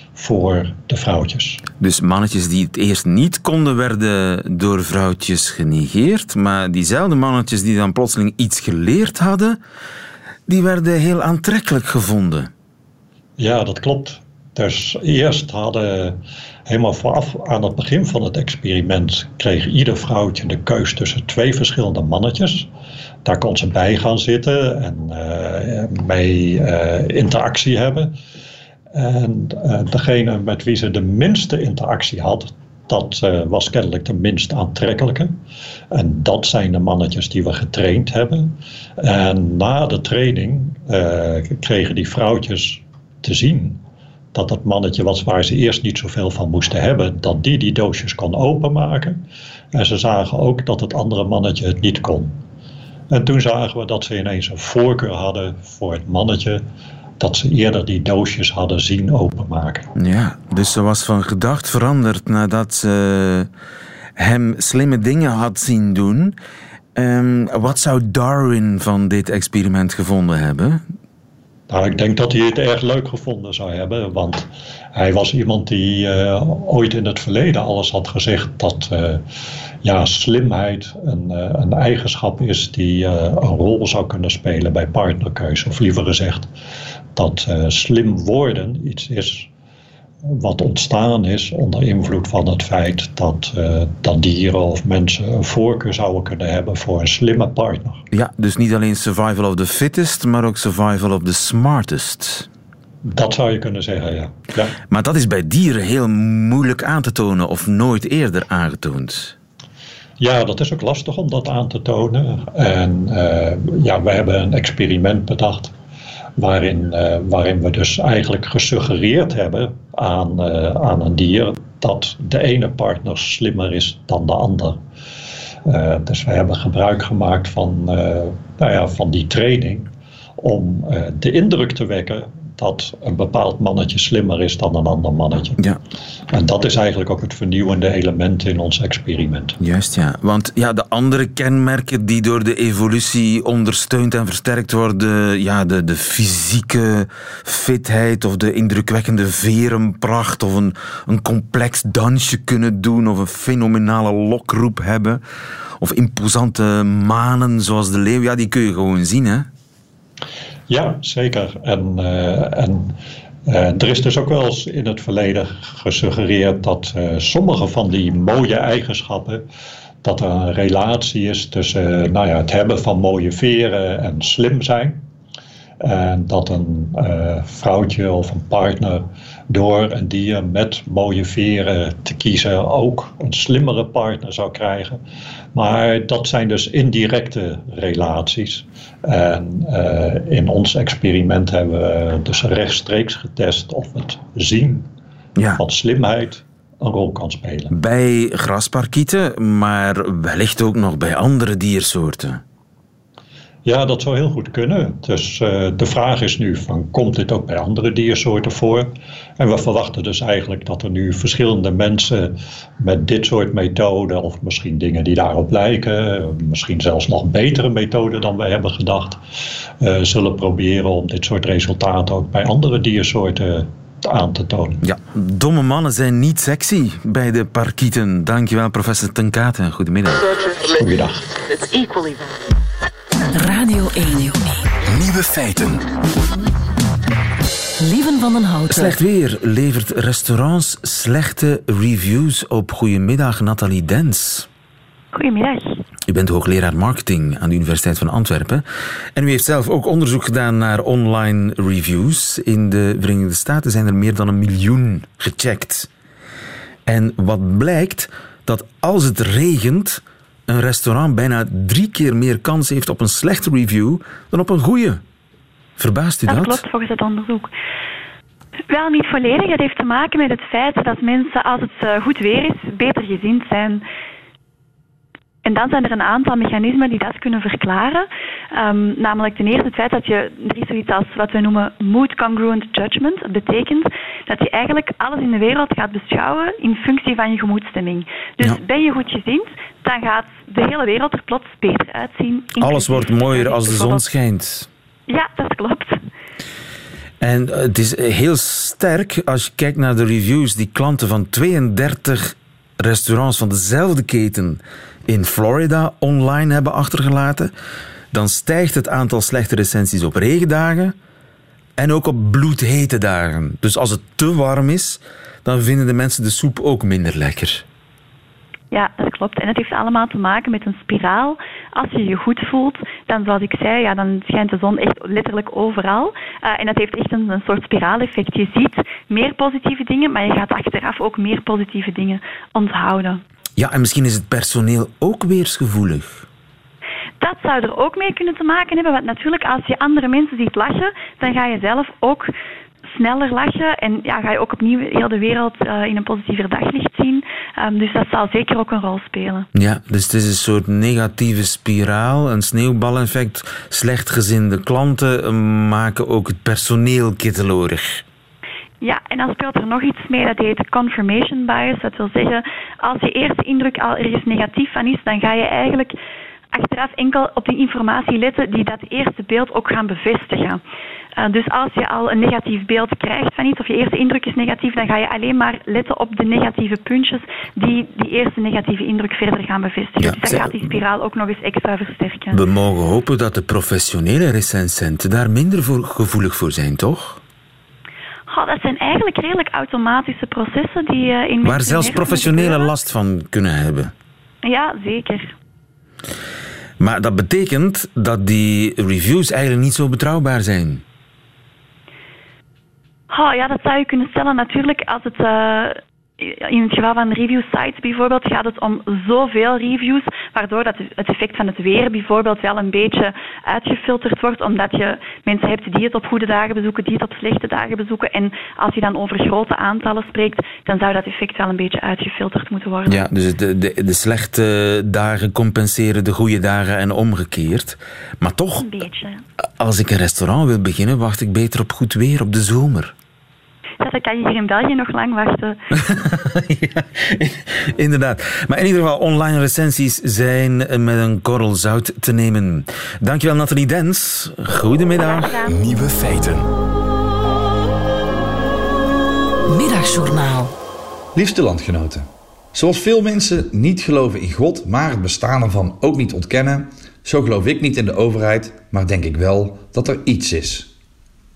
voor de vrouwtjes. Dus mannetjes die het eerst niet konden, werden door vrouwtjes genegeerd. Maar diezelfde mannetjes die dan plotseling iets geleerd hadden, die werden heel aantrekkelijk gevonden. Ja, dat klopt. Dus eerst hadden, helemaal vooraf aan het begin van het experiment, kreeg ieder vrouwtje de keus tussen twee verschillende mannetjes. Daar kon ze bij gaan zitten en uh, mee uh, interactie hebben. En uh, degene met wie ze de minste interactie had, dat was kennelijk de minst aantrekkelijke. En dat zijn de mannetjes die we getraind hebben. En na de training kregen die vrouwtjes te zien dat het mannetje was waar ze eerst niet zoveel van moesten hebben, dat die die doosjes kon openmaken. En ze zagen ook dat het andere mannetje het niet kon. En toen zagen we dat ze ineens een voorkeur hadden voor het mannetje dat ze eerder die doosjes hadden zien openmaken. Ja, dus ze was van gedacht veranderd nadat ze hem slimme dingen had zien doen. Um, wat zou Darwin van dit experiment gevonden hebben? Nou, ik denk dat hij het erg leuk gevonden zou hebben, want hij was iemand die uh, ooit in het verleden alles had gezegd dat uh, ja, slimheid een, uh, een eigenschap is die een rol zou kunnen spelen bij partnerkeuze. Of liever gezegd, dat slim worden iets is wat ontstaan is onder invloed van het feit dat, uh, dat dieren of mensen een voorkeur zouden kunnen hebben voor een slimme partner. Ja, dus niet alleen survival of the fittest, maar ook survival of the smartest. Dat zou je kunnen zeggen, ja. ja. Maar dat is bij dieren heel moeilijk aan te tonen of nooit eerder aangetoond. Ja, dat is ook lastig om dat aan te tonen. En uh, ja, we hebben een experiment bedacht waarin, uh, waarin we dus eigenlijk gesuggereerd hebben aan, uh, aan een dier dat de ene partner slimmer is dan de ander. Uh, dus we hebben gebruik gemaakt van, nou ja, van die training om de indruk te wekken dat een bepaald mannetje slimmer is dan een ander mannetje. Ja. En dat is eigenlijk ook het vernieuwende element in ons experiment. Juist, ja. Want ja, de andere kenmerken die door de evolutie ondersteund en versterkt worden, ja, de, de fysieke fitheid of de indrukwekkende verenpracht of een, een complex dansje kunnen doen of een fenomenale lokroep hebben of imposante manen zoals de leeuw, ja, die kun je gewoon zien, hè? Ja, zeker. En, uh, en uh, er is dus ook wel eens in het verleden gesuggereerd dat uh, sommige van die mooie eigenschappen, dat er een relatie is tussen nou ja, het hebben van mooie veren en slim zijn. En dat een uh, vrouwtje of een partner door een dier met mooie veren te kiezen ook een slimmere partner zou krijgen. Maar dat zijn dus indirecte relaties. En uh, in ons experiment hebben we dus rechtstreeks getest of het zien Ja. van slimheid een rol kan spelen. Bij grasparkieten, maar wellicht ook nog bij andere diersoorten. Ja, dat zou heel goed kunnen. Dus uh, de vraag is nu van, komt dit ook bij andere diersoorten voor? En we verwachten dus eigenlijk dat er nu verschillende mensen met dit soort methoden, of misschien dingen die daarop lijken, misschien zelfs nog betere methoden dan wij hebben gedacht, uh, zullen proberen om dit soort resultaten ook bij andere diersoorten aan te tonen. Ja, domme mannen zijn niet sexy bij de parkieten. Dankjewel, professor Tenkate. Goedemiddag. Goeiedag. Radio 1. Nieuwe feiten. Lieven van den Houten. Slecht weer levert restaurants slechte reviews op. Goedemiddag, Nathalie Dens. Goedemiddag. U bent hoogleraar marketing aan de Universiteit van Antwerpen. En u heeft zelf ook onderzoek gedaan naar online reviews. In de Verenigde Staten zijn er meer dan een miljoen gecheckt. En wat blijkt, dat als het regent, een restaurant bijna drie keer meer kans heeft op een slechte review dan op een goede. Verbaast u dat? Dat klopt volgens het onderzoek. Wel niet volledig. Het heeft te maken met het feit dat mensen, als het eh, goed weer is, beter gezind zijn. En dan zijn er een aantal mechanismen die dat kunnen verklaren. Um, namelijk ten eerste het feit dat je, er is zoiets als wat we noemen mood congruent judgment. Dat betekent dat je eigenlijk alles in de wereld gaat beschouwen in functie van je gemoedstemming. Dus Ja. ben je goed gezind, dan gaat de hele wereld er plots beter uitzien. Alles wordt mooier als de zon schijnt. Ja, dat klopt. En eh, het is heel sterk als je kijkt naar de reviews die klanten van 32 restaurants van dezelfde keten in Florida online hebben achtergelaten. Dan stijgt het aantal slechte recensies op regendagen en ook op bloedhete dagen. Dus als het te warm is, dan vinden de mensen de soep ook minder lekker. Ja, dat klopt. En het heeft allemaal te maken met een spiraal. Als je je goed voelt, dan zoals ik zei, ja, dan schijnt de zon echt letterlijk overal. Uh, en dat heeft echt een, een soort spiraaleffect. Je ziet meer positieve dingen, maar je gaat achteraf ook meer positieve dingen onthouden. Ja, en misschien is het personeel ook weersgevoelig. Dat zou er ook mee kunnen te maken hebben, want natuurlijk als je andere mensen ziet lachen, dan ga je zelf ook sneller lachen en ja, ga je ook opnieuw heel de wereld uh, in een positiever daglicht zien. Um, dus dat zal zeker ook een rol spelen. Ja, dus het is een soort negatieve spiraal, een sneeuwbaleffect. Slechtgezinde klanten uh, maken ook het personeel kittelorig. Ja, en dan speelt er nog iets mee, dat heet confirmation bias. Dat wil zeggen, als je eerste indruk al ergens negatief van is, dan ga je eigenlijk achteraf enkel op die informatie letten die dat eerste beeld ook gaan bevestigen. Uh, dus als je al een negatief beeld krijgt van iets, of je eerste indruk is negatief, dan ga je alleen maar letten op de negatieve puntjes die die eerste negatieve indruk verder gaan bevestigen. Ja, dus dat gaat die spiraal ook nog eens extra versterken. We mogen hopen dat de professionele recensenten daar minder voor gevoelig voor zijn, toch? Dat zijn eigenlijk redelijk automatische processen die uh, in Waar zelfs professionele last van kunnen hebben. Ja, zeker. Maar dat betekent dat die reviews eigenlijk niet zo betrouwbaar zijn. Oh, ja, dat zou je kunnen stellen. Natuurlijk, als het uh, in het geval van review sites bijvoorbeeld gaat het om zoveel reviews, waardoor dat het effect van het weer bijvoorbeeld wel een beetje uitgefilterd wordt, omdat je mensen hebt die het op goede dagen bezoeken, die het op slechte dagen bezoeken. En als je dan over grote aantallen spreekt, dan zou dat effect wel een beetje uitgefilterd moeten worden. Ja, dus de, de, de slechte dagen compenseren de goede dagen en omgekeerd. Maar toch, een beetje. als ik een restaurant wil beginnen, wacht ik beter op goed weer op de zomer. Ja, dan kan je hier in België nog lang wachten. ja, inderdaad. Maar in ieder geval, online recensies zijn met een korrel zout te nemen. Dankjewel Nathalie Dens. Goedemiddag. Nieuwe feiten. Middagjournaal. Liefste landgenoten. Zoals veel mensen niet geloven in God, maar het bestaan ervan ook niet ontkennen, Zo geloof ik niet in de overheid, maar denk ik wel dat er iets is.